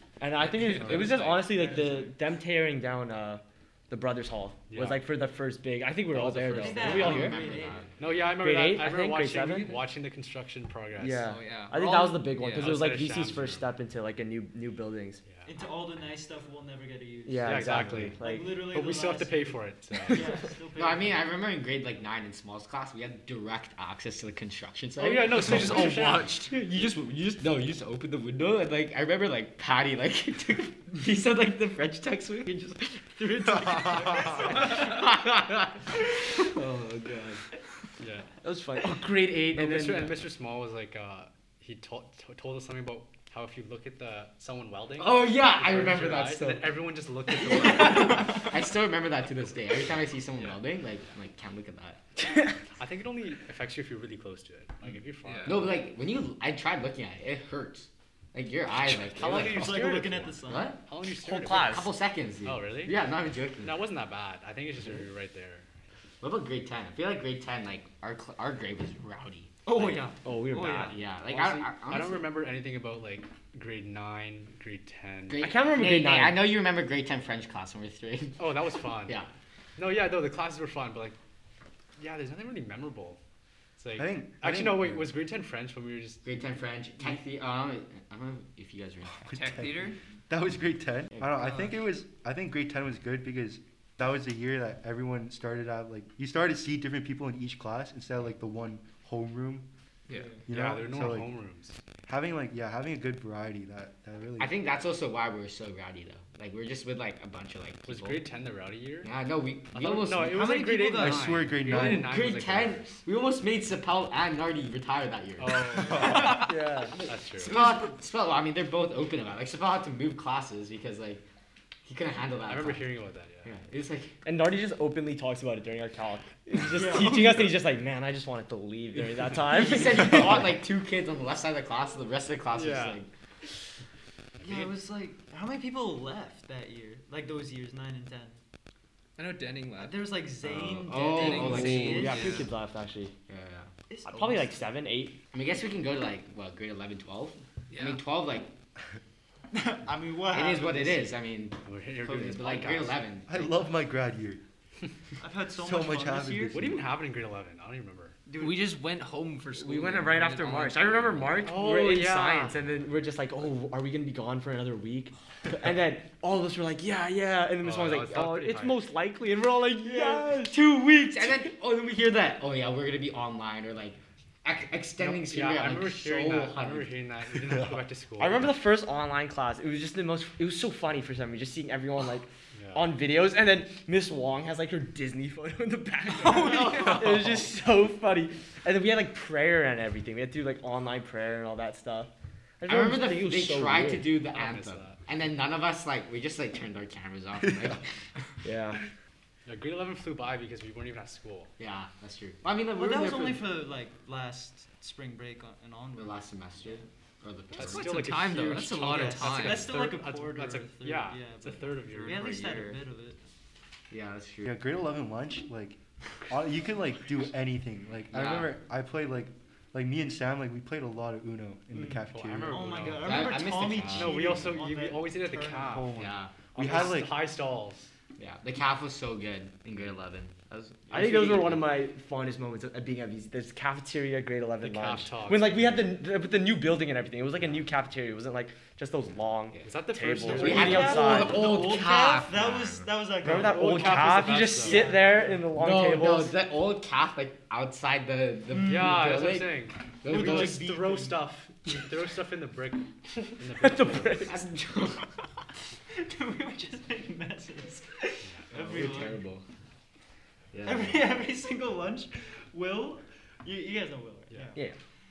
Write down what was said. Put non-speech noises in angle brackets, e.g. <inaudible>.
And I think it was, it was just honestly like the them tearing down uh, the Brothers Hall Yeah. was like for the first big. I think we were That all was the there first though. big. Were we all I here? remember Grade that. No, yeah, I remember Grade that. eight, I I remember think, grade watching, seven? watching the construction progress. Yeah. Oh, yeah. I think All- that was the big one because yeah. it was like Outside of VC's Shams, first yeah. step into like a new new buildings. Yeah. Into all the nice stuff we'll never get to use. Yeah, Yeah, exactly. exactly. Like, Like literally. But the we still have to last- pay for it. So. <laughs> Yeah, still pay No, I for mean, it. I remember in grade like nine in smalls class, we had direct access to the construction site. Oh, yeah, no, so so you just just all open the watched. You just, you just, no, you just opened the window and like, I remember like Patty, like, <laughs> took a piece of like the French textbook and just <laughs> threw it to Oh, God. yeah. that was funny. Oh, grade eight And, and Mr. and then Mr. Small was like, uh, he told told us something about how if you look at the someone welding. Oh, yeah, it I burns remember your that eyes, stuff. And then everyone just looked at <laughs> the weld. I still remember that to this day. Every time I see someone Yeah. welding, like, I'm like, can't look at that. I think it only affects you if you're really close to it. Like if you're far. No, but like, when you, I tried looking at it, it hurts. Like, your eye, like, How long like, are you It's like scared looking for? at the sun. What? How long you whole stared? at it? A couple class. seconds. Dude. Oh, really? Yeah, I'm not even joking. No, it wasn't that bad. I think it's just Mm-hmm. you're right there. What about grade ten? I feel like grade ten, like our cl- our grade was rowdy. Oh yeah. Oh, we were Oh, bad. Yeah, like Honestly, I, I, I don't honestly- remember anything about like grade nine, grade ten. Grade, I can't remember Nate, grade Nate, nine. I know you remember grade ten French class when we were three. <laughs> Oh, that was fun. yeah. No, yeah, no, the classes were fun, but like, yeah, there's nothing really memorable. It's like I think- I actually think- no, wait, was grade ten French when we were just Grade ten French, tech the. Um, I don't know if you guys remember. Tech theater. That was grade ten. Oh I don't know. I think it was. I think grade ten was good because that was the year that everyone started out like you started to see different people in each class instead of like the one homeroom. Yeah. You yeah, know? there were no so, like, homerooms. having like yeah, having a good variety that that really. I think that's also why we were so rowdy though. Like we were just with like a bunch of like people. Was grade ten the rowdy year? Yeah, no, we, I we thought- almost. no, it was many like grade eight. people I got- swear, grade Grade eight nine. and nine was, Grade like, ten, rowdiers. we almost made Sapel and Nardi retire that year. <laughs> Oh, Yeah. that's true. Spell, spell. I mean, they're both open about. It. Like Spell had to move classes because like he couldn't handle that. I remember time. hearing about that. Yeah. Yeah, it's like And Nardi just openly talks about it during our talk. He's just teaching us, and he's just like, "Man, I just wanted to leave during <laughs> that time." he <laughs> said <laughs> he caught like two kids on the left side of the class, and the rest of the class Yeah. was just Yeah, it was like how many people left that year? Like those years, nine and ten. I know Denning left. There was like Zane. oh, Denning, oh, like, Ooh, Zane. yeah, a yeah. few kids left actually. like. Yeah. It's Uh, Probably almost- like seven, eight. I mean, I guess we can go to like what grade 11, 12? I Yeah. mean, <laughs> twelve like I mean, what? it is what it happens? is. I mean, We're here doing COVID, this but like grade podcast. eleven. I love my grad year. I've had so, So much, much fun this happened year. this What even happened in grade eleven? I don't even remember. Dude, we just went home for school. man. went on- March. Oh, yeah. and then we're just like, "Oh, are we gonna be gone for another <laughs> week?" And then all of us were like, "Yeah, yeah." And then this Oh, one that was was- like, that was "Oh, pretty it's high. most likely," and we're all like, "Yes." two weeks, and then oh, then we hear that. Oh yeah, we're gonna be online or like ex- extending yeah, senior. I like, remember hearing so that. I hard. remember hearing that. We didn't have to go back to school. I remember the first online class. It was just the most. It was so funny for some reason, just seeing everyone like Yeah. on videos, and then Miss Wong has like her Disney photo in the <laughs> Oh, background. It was just so funny. And then we had like prayer and everything. We had to do like online prayer and all that stuff. I remember just the, thinking it they was so tried to weird. do the I miss anthem, that. and then none of us like we just like turned our cameras off. and, Like, Yeah. Yeah, grade eleven flew by because we weren't even at school. yeah, that's true. Well, I mean, like, we Well, that were there was for only for like last spring break on, and the onward. last semester or the. That's term. quite still some like time, a though. huge That's a chunk. lot of Yeah, that's like time. a That's still like third- a that's quarter That's or a, a third, yeah, yeah, it's a but- third of your. We at per least had a year. bit of it. Yeah, that's true. Yeah, grade eleven lunch like, all- you could like do anything. Like I Yeah. remember I played like, like me and Sam like we played a lot of Uno in the cafeteria. remember- Oh my no. god, I Mm. I- remember I missed the Tommy cab. cheating. No, we also on you, we that always did it at the tournament. cab. Oh my- Yeah, We On had the like high stalls. yeah. The calf was so good in grade eleven. That was, I think those were one of my fondest moments of of being at these this cafeteria grade eleven The caf lunch talks. when like we had the with the new building and everything. It was like a new cafeteria. It wasn't like just those long. Is that the Tables. first year? We you had did the that? outside. The The old old calf, calf. That man. was that was that. Remember guy. that Old old calf was calf? the You best just though. sit there in the long no, no, tables. the old calf like outside the the. Yeah, that's what I'm building. saying. Those we were, like, just throw stuff. We throw stuff in the <laughs> brick. In the brick. The wall. brick. <laughs> That's Dude, <laughs> we were just making messes. we Every were lunch. terrible. Yeah. <laughs> Every every single lunch, Will, you, you guys know Will, right? Yeah. Yeah.